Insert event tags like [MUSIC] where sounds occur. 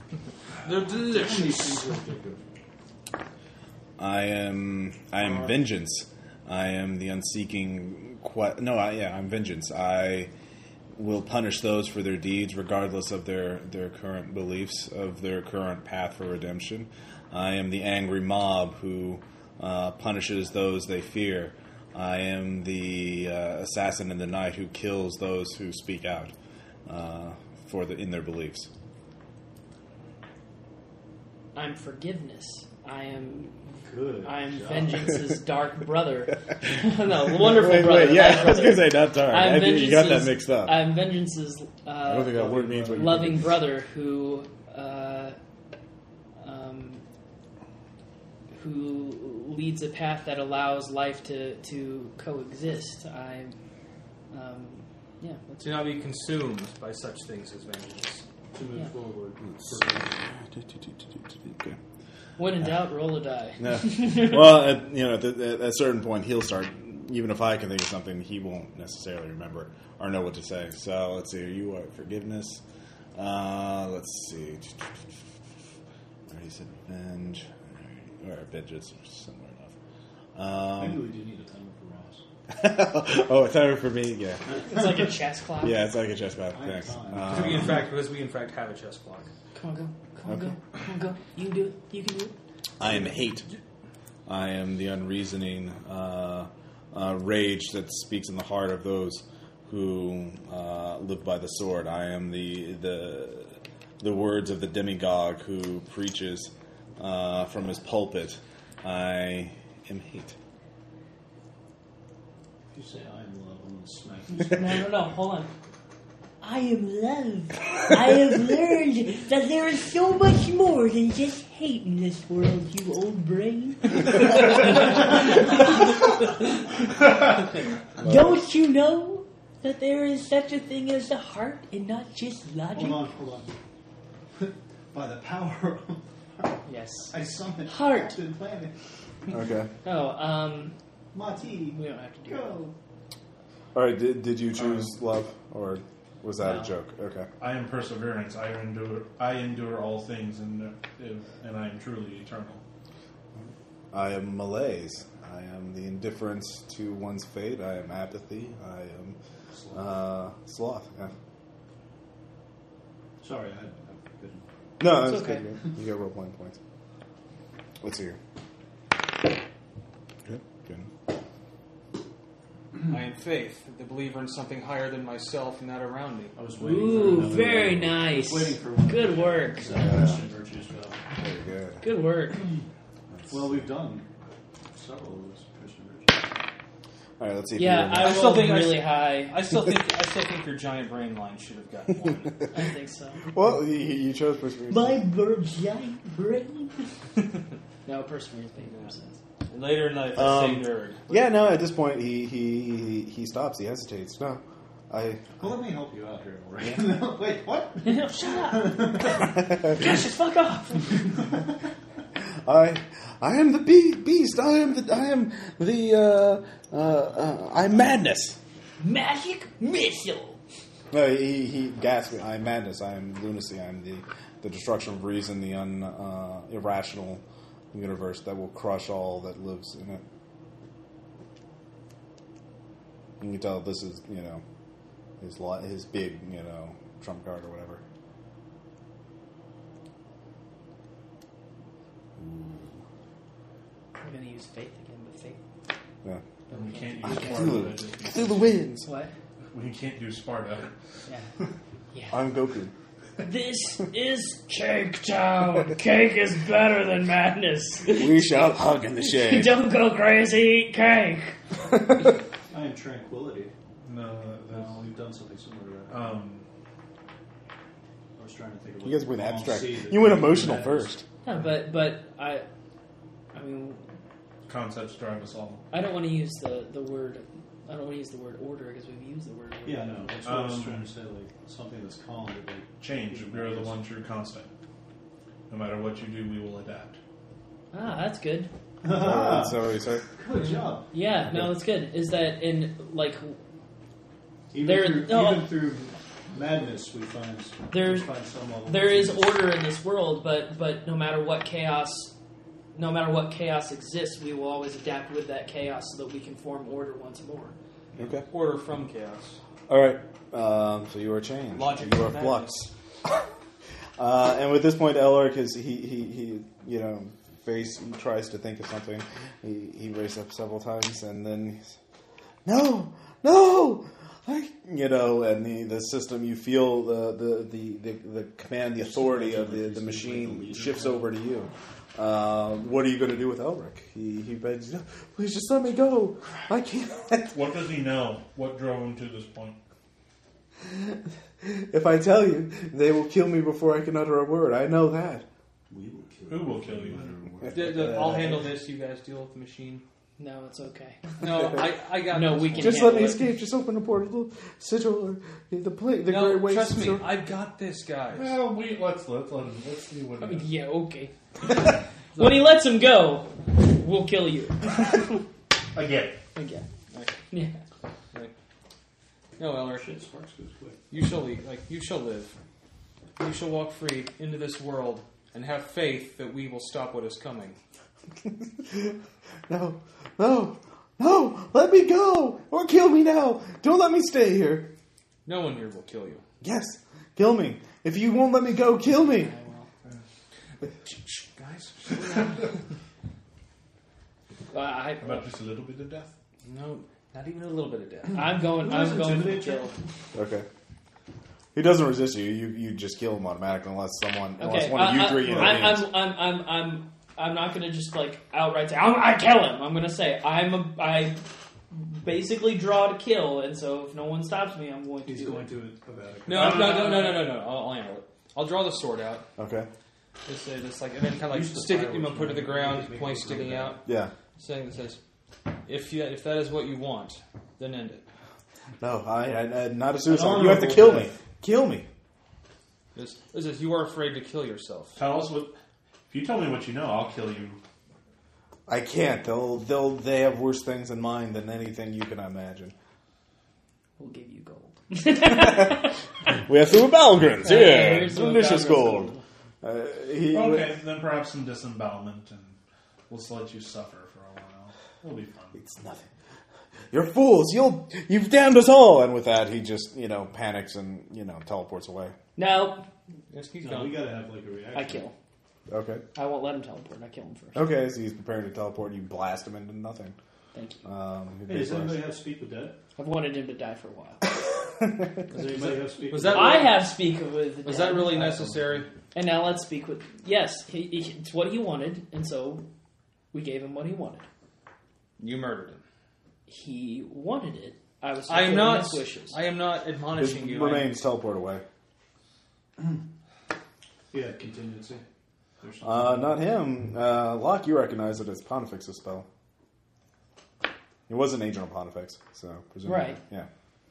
They're delicious. These things are addictive. I am. I am vengeance. I am the unseeking. Que- no, I, yeah, I'm vengeance. I will punish those for their deeds, regardless of their their current beliefs, of their current path for redemption. I am the angry mob who uh, punishes those they fear. I am the uh, assassin in the night who kills those who speak out uh, for the in their beliefs. I'm forgiveness. I am. Good. I am job. vengeance's [LAUGHS] dark brother. no, wonderful Wait, brother. wait, yeah, dark I was brother. gonna say not dark. I'm I think you got that vengeance's- mixed up. I'm vengeance's uh, I don't think that word means what you loving brother who, uh, um, who leads a path that allows life to to coexist. I, um, yeah, that's Do not be consumed by such things as vengeance. To move Yeah. forward. Okay. When in doubt, roll a die. No. well, at, you know, at, the, at a certain point, he'll start. Even if I can think of something, he won't necessarily remember or know what to say. So let's see. You are forgiveness. Uh, let's see. I already said revenge. Or vengeance is somewhere enough. Maybe Um, we do need a timer for Ross. [LAUGHS] oh, a timer for me. Yeah, It's like a chess clock. yeah. It's like a chess battle. I have Thanks. time. Because we, in Um, fact, because we in fact have a chess clock. Come on, go. Come on, Okay. go. Come on, go. You can do it. You can do it. I am hate. I am the unreasoning uh, uh, rage that speaks in the heart of those who uh, live by the sword. I am the the the words of the demagogue who preaches uh, from his pulpit. I am hate. If you say I am love, I'm gonna smack you. No, no, no. Hold on. I am love. [LAUGHS] I have learned that there is so much more than just hate in this world, you [LAUGHS] old brain. Don't you know that there is such a thing as the heart and not just logic? hold on, hold on. [LAUGHS] By the power of Yes. I summoned Heart. Captain Planet. Okay. No, um, Mati, we don't have to do that. go. All right. Did, did you choose love, or was that No. a joke? Okay. I am perseverance. I endure. I endure all things, and uh, and I am truly eternal. I am malaise. I am the indifference to one's fate. I am apathy. I am uh, sloth. Yeah. Sorry, I, I couldn't. No, It's that's okay. good. You got roll point points. Let's see. Good. Good. I am faith, the believer in something higher than myself and that around me. I was waiting for Ooh, another very one. nice. Waiting for one. Good work. Is that Christian virtues fell? Very good. Good work. Let's- Well, we've done several of those Christian virtues. all right, let's see. if you Yeah, remember. I, I rolled still think I- really high. I still think I still think your giant brain line should have gotten one. [LAUGHS] I think so. well, you, you chose perseverance. bird's giant brain. [LAUGHS] no, perseverance made more sense. [LAUGHS] Later in life, I say Um, nerd. Yeah, no. At this point, he he he, he stops. He hesitates. No, I. [LAUGHS] Well, let me help you out here, [LAUGHS] Lorraine. Wait, what? Shut up! Gosh, just fuck off! I I am the bee, beast. I am the I am the uh, uh, uh, I'm madness. Magic missile. No, he, he gasped. I am madness. I am lunacy. I am the, the destruction of reason, the un, uh, irrational universe that will crush all that lives in it. You can tell this is, you know, his li- his big, you know, trump card or whatever. I'm gonna use faith again, but faith. Yeah. And we can't I'm use Cthulhu. Sparta. Cthulhu wins. What? We can't use Sparta. [LAUGHS] Yeah. Yeah. I'm Goku. This is Cake [LAUGHS] Town. Cake is better than madness. We shall hug in the shade. [LAUGHS] Don't go crazy, eat cake. I am tranquility. No, that's, No, we've done something similar to that. um, I was trying to think of You what guys went the long abstract. sea that You went we emotional had. first. No, but but I, I mean, concepts drive us all. I don't want to use the the word. I don't want to use the word order because we've used the word. Order. Yeah, no, that's what I was Um, trying to say, like, something that's calm, but like, Change. We are the one true constant. No matter what you do, we will adapt. Ah, that's good. Uh, so what you say? good job. Yeah, no, that's good. Is that in like Even, There- through, no. even through madness, we find, There's- we find some level there of is peace. order in this world, but but no matter what chaos, no matter what chaos exists, we will always adapt with that chaos so that we can form order once more. Okay. Order from chaos. All right. Um, so you are changed. Logic You are of flux. [LAUGHS] uh, and with this point, Elric is he, he, he you know face he tries to think of something. He he raises up several times and then he's, no no. I, you know, and the, the system, you feel the, the, the, the, the command, the authority of the, the machine shifts over to you. Uh, what are you going to do with Elric? He, he begs, "No, please just let me go. I can't. What does he know? What drove him to this point? If I tell you, they will kill me before I can utter a word. I know that. We will kill Who will kill you? [LAUGHS] D- d- Uh, I'll handle this. You guys deal with the machine. No, it's okay. [LAUGHS] [LAUGHS] No, I, I got. No, this we one. can- Just let me handle it. escape. Just open the portal, sigil, or the plate, the No, great waste. trust me. I've got this, guys. [LAUGHS] Well, we let's let's let him. Let's see what. Yeah, okay. When he lets him go, we'll kill you. Again. [LAUGHS] Again. [LAUGHS] Yeah. No, Elric, Sparks goes quick. you shall lead, like you shall live. You shall walk free into this world and have faith that we will stop what is coming. No, no, no! Let me go or kill me now. Don't let me stay here. No one here will kill you. Yes, kill me. If you won't let me go, kill me. Shh, shh, guys, slow down. I, I- How about just a little bit of death? no, not even a little bit of death. I'm going. Who has I'm going for the intimidate kill. Okay. He doesn't resist you. You you just kill him automatically unless someone unless Okay. one of I, you I, three I, intervenes. I'm, I'm, I'm, I'm, I'm not going to just like outright say I'm, I kill him. I'm going to say I'm a, I basically draw to kill, and so if no one stops me, I'm going to. He's do going it. to about it. No, no, no, no, no, no, no. I'll, I'll handle it. I'll draw the sword out. Okay. Just say this, like, and then kind of like Use the stick it, fireworks you know, put it to the man. ground, Make it point look sticking real bad. out. Yeah. saying that says, "If you, if that is what you want, then end it." No, I, I, I not a suicide. An You have to honorable kill me. death. Kill me. This, this is you are afraid to kill yourself. Tell us what. If you tell me what you know, I'll kill you. I can't. They'll they'll they have worse things in mind than anything you can imagine. We'll give you gold. We have some Balgrins. Hey, Yeah, here's some delicious Balgrins. gold. Uh, he, Okay, then perhaps some disembowelment, and we'll just let you suffer for a while. It'll be fun. It's nothing. You're fools. You'll you've damned us all. And with that, he just you know panics and you know teleports away. No, Yes, he's No, we gone. gotta have like a reaction. I kill. Okay. I won't let him teleport. I kill him first. Okay. So he's preparing to teleport. You blast him into nothing. Thank you. Um, he'd Hey, be does flashed. anybody have speak with dead? I've wanted him to die for [LAUGHS] a while. Does anybody have speak Was with that I really, have speak with. the was dead. that really necessary? And now let's speak with. Yes, he, he, it's what he wanted, and so we gave him what he wanted. You murdered him. He wanted it. I was. I am fulfilling not. His wishes. I am not His admonishing you. remains teleport away. dead? Yeah, contingency. There's something. Uh, not him. Uh, Locke, you recognize it as Pontifex's spell. It was an agent of Pontifex, so presumably. Right. Yeah.